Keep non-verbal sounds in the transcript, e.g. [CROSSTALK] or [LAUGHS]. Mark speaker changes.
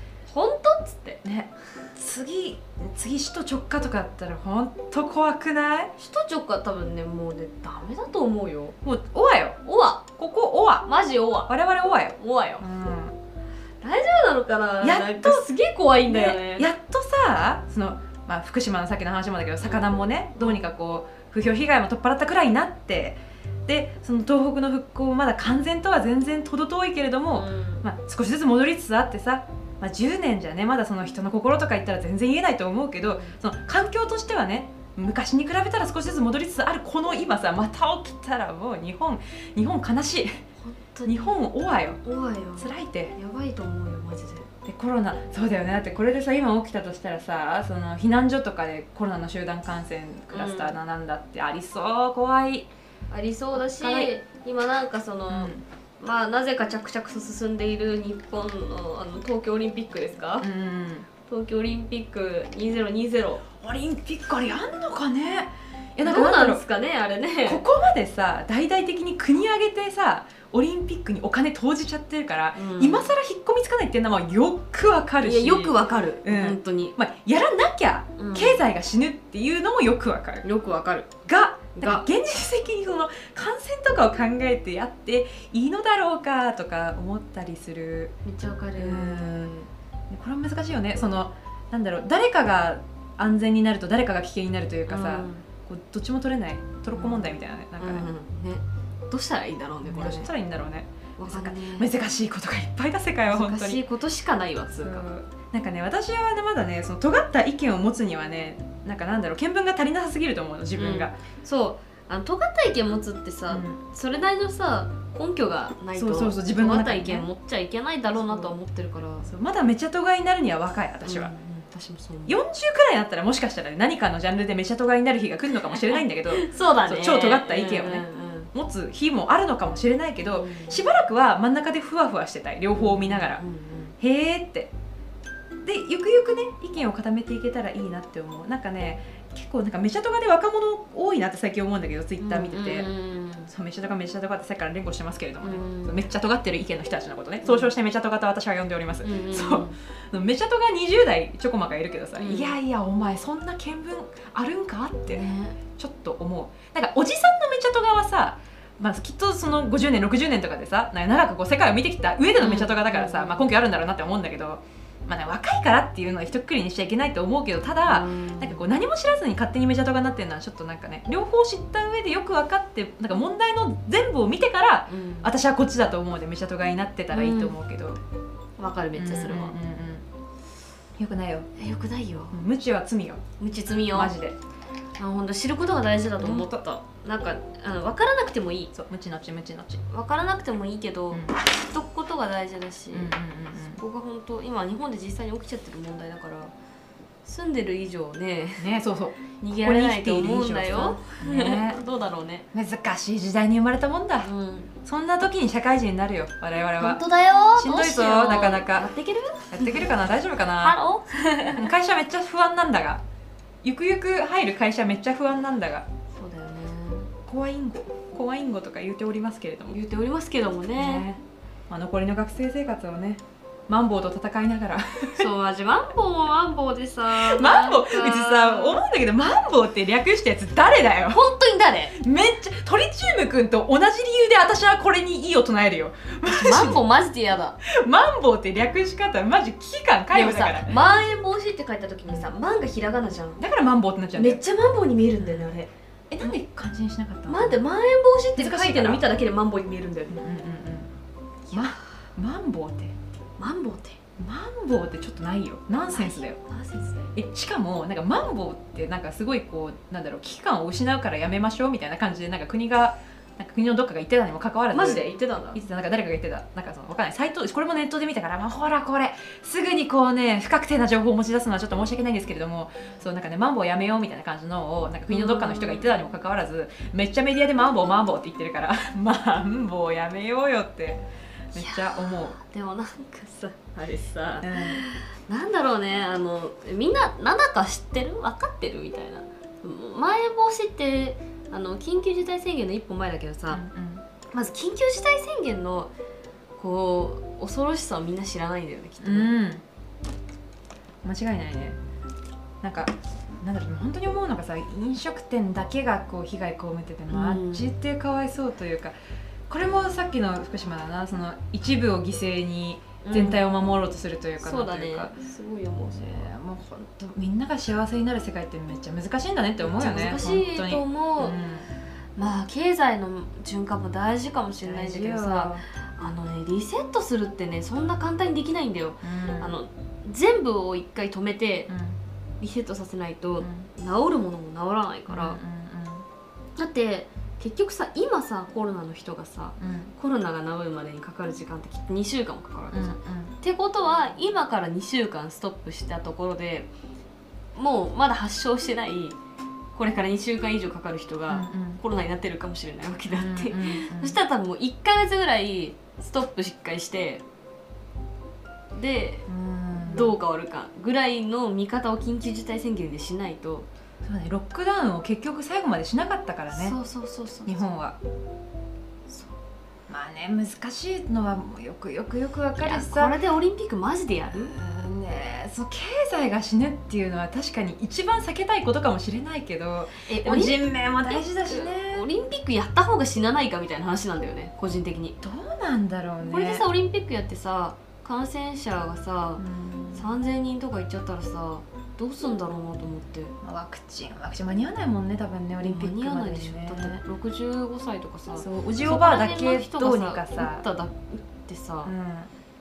Speaker 1: 本当っつって
Speaker 2: ね次次首都直下とかだったら本当怖くない
Speaker 1: 首都直下多分ねもうねダメだと思うよ
Speaker 2: もうオアよ
Speaker 1: オア
Speaker 2: ここオア
Speaker 1: マジオア
Speaker 2: 我々オアよ
Speaker 1: オアよ、
Speaker 2: う
Speaker 1: 大丈夫なのかな
Speaker 2: やっと
Speaker 1: なんかすげえ怖いん
Speaker 2: ん、
Speaker 1: だよね
Speaker 2: でやっとさその、まあ、福島のさっきの話もだけど魚もねどうにかこう風評被害も取っ払ったくらいになってでその東北の復興もまだ完全とは全然程遠いけれど
Speaker 1: う
Speaker 2: も、
Speaker 1: ん
Speaker 2: まあ、少しずつ戻りつつあってさ、まあ、10年じゃねまだその人の心とか言ったら全然言えないと思うけどその環境としてはね昔に比べたら少しずつ戻りつつあるこの今さまた起きたらもう日本日本悲し
Speaker 1: 本当
Speaker 2: い日
Speaker 1: に
Speaker 2: 本オアよ
Speaker 1: オアよ
Speaker 2: 辛いて。
Speaker 1: やばいと思うよマジで
Speaker 2: でコロナそうだよねだってこれでさ今起きたとしたらさその避難所とかでコロナの集団感染クラスターだなんだってありそう怖い、
Speaker 1: ありそうだし
Speaker 2: 辛い
Speaker 1: 今なんかその、
Speaker 2: うん
Speaker 1: まあなぜか着々と進んでいる日本のあの東京オリンピックですか、東京オリンピック2020
Speaker 2: オリンピックあれやんのかねいや
Speaker 1: ど
Speaker 2: なん
Speaker 1: う
Speaker 2: かなんだ
Speaker 1: なん
Speaker 2: ろ
Speaker 1: ですかねあれ
Speaker 2: うこ
Speaker 1: ね、
Speaker 2: こまでさ大々的に国上げてさオリンピックにお金投じちゃってるから、
Speaker 1: うん
Speaker 2: 今更引っ込みつかないっていうのはよくわかる
Speaker 1: い
Speaker 2: し
Speaker 1: やよくわかる、
Speaker 2: うん
Speaker 1: 本当に、
Speaker 2: まあ、やらなきゃ
Speaker 1: うん
Speaker 2: 経済が死ぬっていうのもよくわかる、
Speaker 1: よくわかる
Speaker 2: が
Speaker 1: が
Speaker 2: なんか現実的にその感染とかを考えてやっていいのだろうかとか思ったりする
Speaker 1: めっちゃわかる
Speaker 2: うんこれは難しいよねそのなんだろう誰かが安全になると誰かが危険になるというかさ、
Speaker 1: うん
Speaker 2: こうどっちも取れないトロッコ問題みたいなね、なんかね、
Speaker 1: うんねどうしたらいいんだろうねこ
Speaker 2: ど
Speaker 1: れ
Speaker 2: う
Speaker 1: ね
Speaker 2: したらいいんだろうね
Speaker 1: わかんない
Speaker 2: 難しいことがいっぱいだ世界は本当
Speaker 1: 難し
Speaker 2: に
Speaker 1: いことしかないわつ
Speaker 2: そうう
Speaker 1: か
Speaker 2: なんかね私はねまだねその尖った意見を持つにはねなんかなんだろう見聞が足りなさすぎると思うの自分が、
Speaker 1: そうあの尖った意見持つって
Speaker 2: う
Speaker 1: さ、
Speaker 2: ん
Speaker 1: それなりのさ根拠がないと
Speaker 2: そうそうそう自分の
Speaker 1: 尖っ
Speaker 2: 中
Speaker 1: た
Speaker 2: にね
Speaker 1: 意見持っちゃいけないだろうなとは思ってるから
Speaker 2: そうまだめちゃとがいになるには若い私は、
Speaker 1: うんうん私もそう思う
Speaker 2: 40くらいになったらもしかしたらね何かのジャンルでめちゃとがいになる日が来るのかもしれないんだけ
Speaker 1: [LAUGHS]
Speaker 2: ど
Speaker 1: そうだね
Speaker 2: そう超尖った意見
Speaker 1: う
Speaker 2: をね
Speaker 1: んうんうん
Speaker 2: 持つ日もあるのかもしれないけど
Speaker 1: うん
Speaker 2: しばらくは真ん中でふわふわしてたい両方を見ながら
Speaker 1: うんうん
Speaker 2: へーってでゆくゆくね意見を固めていけたらいいなって思うなんかね結構なんかめちゃとがで若者多いなって最近思うんだけどツイッター見てて、
Speaker 1: うんうん
Speaker 2: そうめちゃとがめちゃとがってさっきから連呼してますけれどもね、
Speaker 1: うん
Speaker 2: そうめっちゃとがってる意見の人たちのことね総称してめちゃとがと私は呼んでおります、
Speaker 1: うんうん
Speaker 2: そうめちゃとが20代ちょこまかいるけどさ、
Speaker 1: うん
Speaker 2: いやいやお前そんな見聞あるんかって、
Speaker 1: ね
Speaker 2: ちょっと思うなんかおじさんのめちゃとがはさまあ、きっとその50年60年とかでさなんか長くこう世界を見てきた上でのめちゃとがだからさ、
Speaker 1: うん
Speaker 2: まあ、根拠あるんだろうなって思うんだけど、まあね、若いからっていうのを一括りにしちゃいけないと思うけどただ、
Speaker 1: うん
Speaker 2: なんかこう何も知らずに勝手にめちゃとがになってるのはちょっとなんかね両方知った上でよく分かってなんか問題の全部を見てから
Speaker 1: うん
Speaker 2: 私はこっちだと思うでめちゃとがになってたらいいと思うけど、
Speaker 1: わかるめっちゃそれは
Speaker 2: うんうんうんうんよくないよ
Speaker 1: えよくないよ
Speaker 2: 無知は罪よ
Speaker 1: 無知罪よ
Speaker 2: マジで
Speaker 1: あ本当知ることが大事だと思ったなんかあの分からなくてもいい
Speaker 2: そう無知のち無知のち
Speaker 1: 分からなくてもいいけど、
Speaker 2: うんうん
Speaker 1: 知っとくことが大事だし、
Speaker 2: うんうん
Speaker 1: そこが本当今日本で実際に起きちゃってる問題だから住んでる以上
Speaker 2: [LAUGHS]
Speaker 1: ね
Speaker 2: うんねそうそう
Speaker 1: 逃げられないと思うんだよ
Speaker 2: ここに生きている以上
Speaker 1: [LAUGHS]
Speaker 2: さね
Speaker 1: どうだろうね
Speaker 2: 難しい時代に生まれたもんだ
Speaker 1: うん
Speaker 2: そんな時に社会人になるよ我々は
Speaker 1: 本当だよ
Speaker 2: しんどいぞ
Speaker 1: うしよう
Speaker 2: なかなか
Speaker 1: やっていける
Speaker 2: やってくるかな大丈夫か
Speaker 1: ハ
Speaker 2: な
Speaker 1: ロ
Speaker 2: 会社めっちゃ不安なんだがゆくゆく入る会社めっちゃ不安なんだが
Speaker 1: ーそうだよね
Speaker 2: 怖いんご怖いんごとか言うておりますけれども
Speaker 1: 言っておりますけどもね
Speaker 2: ねまあ、残りの学生生活をねマンボウと戦いながら
Speaker 1: そう味マンボウもマンボウでさ
Speaker 2: マンボウうち
Speaker 1: なんか
Speaker 2: さ思うんだけどマンボウって略したやつ誰だよ
Speaker 1: 本当に誰
Speaker 2: めっちゃトリチウムくんと同じ理由で私はこれに異を唱えるよ
Speaker 1: マンボウマジで嫌だ
Speaker 2: マンボウって略し方マジ危機感
Speaker 1: で
Speaker 2: 皆
Speaker 1: も
Speaker 2: 無だか
Speaker 1: さ「
Speaker 2: ら
Speaker 1: まん延防止」って書いた時にさ「まん」がひらがなじゃん
Speaker 2: だからマンボウってなっちゃうんだ
Speaker 1: め
Speaker 2: よ
Speaker 1: っちゃマンボウに見えるんだよねあれ
Speaker 2: えなんで漢字にしなかった
Speaker 1: まんってまん延防止って書いてるの見ただけでマンボウに見えるんだよ
Speaker 2: うん
Speaker 1: ね
Speaker 2: うんうんうんまマンボウって
Speaker 1: マンボウって
Speaker 2: マンボウってちょっとないよナンセンスだよ
Speaker 1: ナンセンスだよ
Speaker 2: えしかもなんかマンボウってなんかすごいこうなんだろう危機感を失うからやめましょうみたいな感じでなんか国がなんか国のどっかが言ってたにもかかわらず
Speaker 1: マジで言ってたんだ
Speaker 2: いつだなんか誰かが言ってたなんかそのわかんないサイトこれもネットで見たから、まあ、ほらこれすぐにこうね不確定な情報を持ち出すのはちょっと申し訳ないんですけれどもそうなんかねマンボウやめようみたいな感じのをなんか国のどっかの人が言ってたにもかかわらずめっちゃメディアでマンボウマンボウって言ってるからマンボウやめようよってめっちゃ思う。
Speaker 1: でもなんかさあれさ
Speaker 2: うん
Speaker 1: なんだろうねあのみんななんだか知ってる分かってるみたいなまん延防止ってあの緊急事態宣言の一歩前だけどさ、まず緊急事態宣言のこう恐ろしさをみんな知らないんだよねきっと
Speaker 2: う
Speaker 1: ね、
Speaker 2: ん間違いないねなんかなんだろう本当に思うのがさ飲食店だけがこう被害被っててマジでかわいそうというか、これもさっきの福島だなその一部を犠牲に全体
Speaker 1: を、
Speaker 2: を守ろうとするというか、
Speaker 1: そう
Speaker 2: な
Speaker 1: だ
Speaker 2: んとい
Speaker 1: ね
Speaker 2: うか
Speaker 1: すごい思うそれ
Speaker 2: ねもう本当みんなが幸せになる世界ってめっちゃ難しいんだねって思うよね
Speaker 1: 難しいと
Speaker 2: 本
Speaker 1: 思
Speaker 2: 当
Speaker 1: う、
Speaker 2: に
Speaker 1: まあ経済の循環も大事かもし
Speaker 2: う
Speaker 1: れ
Speaker 2: ん
Speaker 1: ないんだけどさあのねリセットするってねそんな簡単にできないんだよ、
Speaker 2: うん
Speaker 1: あの全部を一回止めて
Speaker 2: うん
Speaker 1: リセットさせない
Speaker 2: うん
Speaker 1: と治るものも治らないから、
Speaker 2: うん
Speaker 1: だって結局さ今さコロナの人がさ
Speaker 2: うんうん
Speaker 1: コロナが治るまでにかかる時間ってきっと2週間もかかるわけ
Speaker 2: う
Speaker 1: じ
Speaker 2: ん
Speaker 1: ゃん、ってことは今から2週間ストップしたところでもうまだ発症してないこれから2週間以上かかる人が
Speaker 2: うんうん
Speaker 1: コロナになってるかもしれないわけであ
Speaker 2: だ
Speaker 1: っ、
Speaker 2: ってて、
Speaker 1: そ
Speaker 2: そ
Speaker 1: し
Speaker 2: したたら
Speaker 1: ら多分もう1ヶ月ぐらいストップしっかりしてで
Speaker 2: ど
Speaker 1: ど
Speaker 2: う
Speaker 1: う変わるかぐらいの見方を緊急事態宣言でしないと、
Speaker 2: そう、ね、ロックダウンを結局最後までしなかったからね
Speaker 1: そうそうそうそう
Speaker 2: 日本は
Speaker 1: そう
Speaker 2: まあね難しいのはもうよくよくよくわか
Speaker 1: いや
Speaker 2: るし
Speaker 1: こ
Speaker 2: さ
Speaker 1: れでオリンピックマジでや
Speaker 2: う
Speaker 1: る
Speaker 2: ーんねその経済が死ぬっていうのは確かに一番避けたいことかもしれないけど
Speaker 1: え
Speaker 2: でも人命も大事だしね
Speaker 1: オリンピックやった方が死なないかみたいな話なんだよね個人的に、
Speaker 2: どうなんだろうね
Speaker 1: これでさオリンピックやってさ感染者がさ
Speaker 2: うん
Speaker 1: 3000人とかいっちゃったらさどうすんだろうなと思って
Speaker 2: まあワクチンワクチン間に合わないもんね多分ねオリンピック
Speaker 1: 間に合わ
Speaker 2: ま
Speaker 1: な
Speaker 2: で
Speaker 1: いで
Speaker 2: に
Speaker 1: しょ
Speaker 2: ね
Speaker 1: だって65歳とかさ
Speaker 2: そうおじおばあだ
Speaker 1: そこら
Speaker 2: け
Speaker 1: 辺
Speaker 2: ど
Speaker 1: の
Speaker 2: う
Speaker 1: 人
Speaker 2: に
Speaker 1: が
Speaker 2: か
Speaker 1: さ打
Speaker 2: さ
Speaker 1: っただってさ
Speaker 2: う、ん